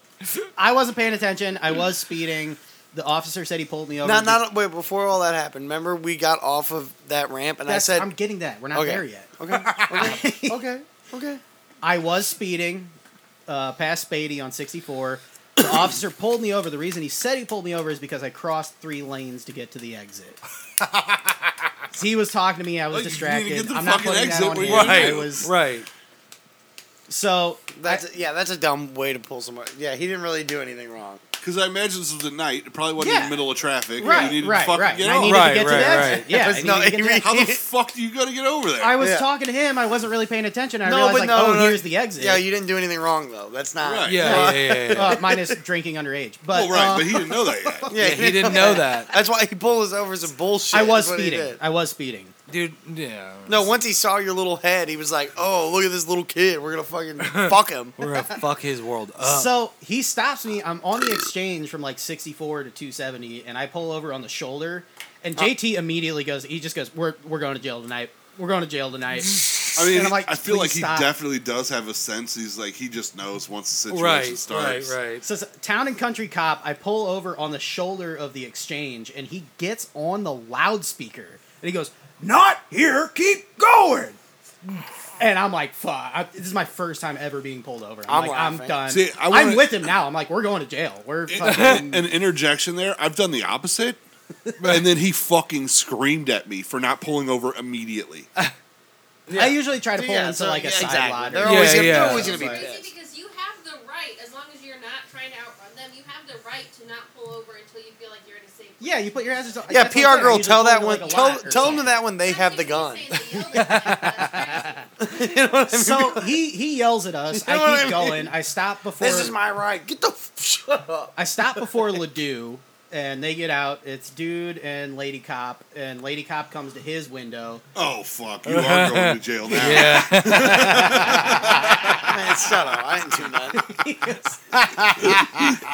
I wasn't paying attention. I was speeding. The officer said he pulled me over. Not, not wait. Before all that happened, remember we got off of that ramp, and That's- I said, I'm getting that. We're not Okay. there yet. okay, okay, okay. I was speeding uh, past Spady on 64. The officer pulled me over. The reason he said he pulled me over is because I crossed three lanes to get to the exit. he was talking to me. I was Like, you need to distracted. get to the I'm not fucking putting exit that on where him. you I do. was Right. so That's a, yeah. That's a dumb way to pull someone. Yeah, he didn't really do anything wrong. Because I imagine this was at night. It probably wasn't in Yeah. the middle of traffic. right, You needed to right, fucking right. get And I over. needed Right, to get right, to the right. exit. Yeah, Because I no, needed to get to the he- exit. How the fuck do you got to get over there? I was Yeah. talking to him. I wasn't really paying attention. I no, realized but like, no, oh, no, here's the exit. Yeah, you didn't do anything wrong though. That's not Right. Yeah. Yeah. Yeah. yeah. uh, minus drinking underage, but well, right, uh, but he didn't know that yet. Yeah, Yeah, he didn't know that, That's why he pulled us over as a bullshit. I was is what he speeding. did. I was speeding. dude. Yeah. No, once he saw your little head, he was like, "Oh, look at this little kid. We're gonna fucking fuck him." We're gonna fuck his world Uh. up. So he stops me. I'm on the exchange from like 64 to 270, and I pull over on the shoulder. And Uh. JT immediately goes. He just goes, "We're we're going to jail tonight. We're going to jail tonight." I mean, And I'm he- like, I feel like "Please he stop." definitely does have a sense. He's like, he just knows once the situation right. starts. Right. Right. So it's a town and country cop. I pull over on the shoulder of the exchange, and he gets on the loudspeaker, and he goes, "Not here. Keep going." And I'm like, "Fuck! I, this is my first time ever being pulled over. I'm I'm, like, laughing. I'm done. See, I I'm wanna- with him now. I'm like, we're going to jail. We're fucking." An interjection there. I've done the opposite. and then he fucking screamed at me for not pulling over immediately. I usually try to pull into like a yeah, side exactly. lot. They're Or, always Yeah, gonna, yeah. They're always gonna be Right. pissed. Crazy because you have the right, as long as you're not trying to outrun them, you have the right to not pull over until you feel like you're in a safe. yeah, you put your answers on. Yeah, that's what I'm PR saying. girl, You just tell pull that into, one. like, a tell lot or tell them something. to that one. They have the gun. So he he yells at us. You know what I I keep mean? going. I stop before This is my right. Get the f- shut up. I stop before Ledoux, and they get out. It's dude and lady cop, and lady cop comes to his window. Oh fuck! You are going to jail now. Yeah. Man, shut up. I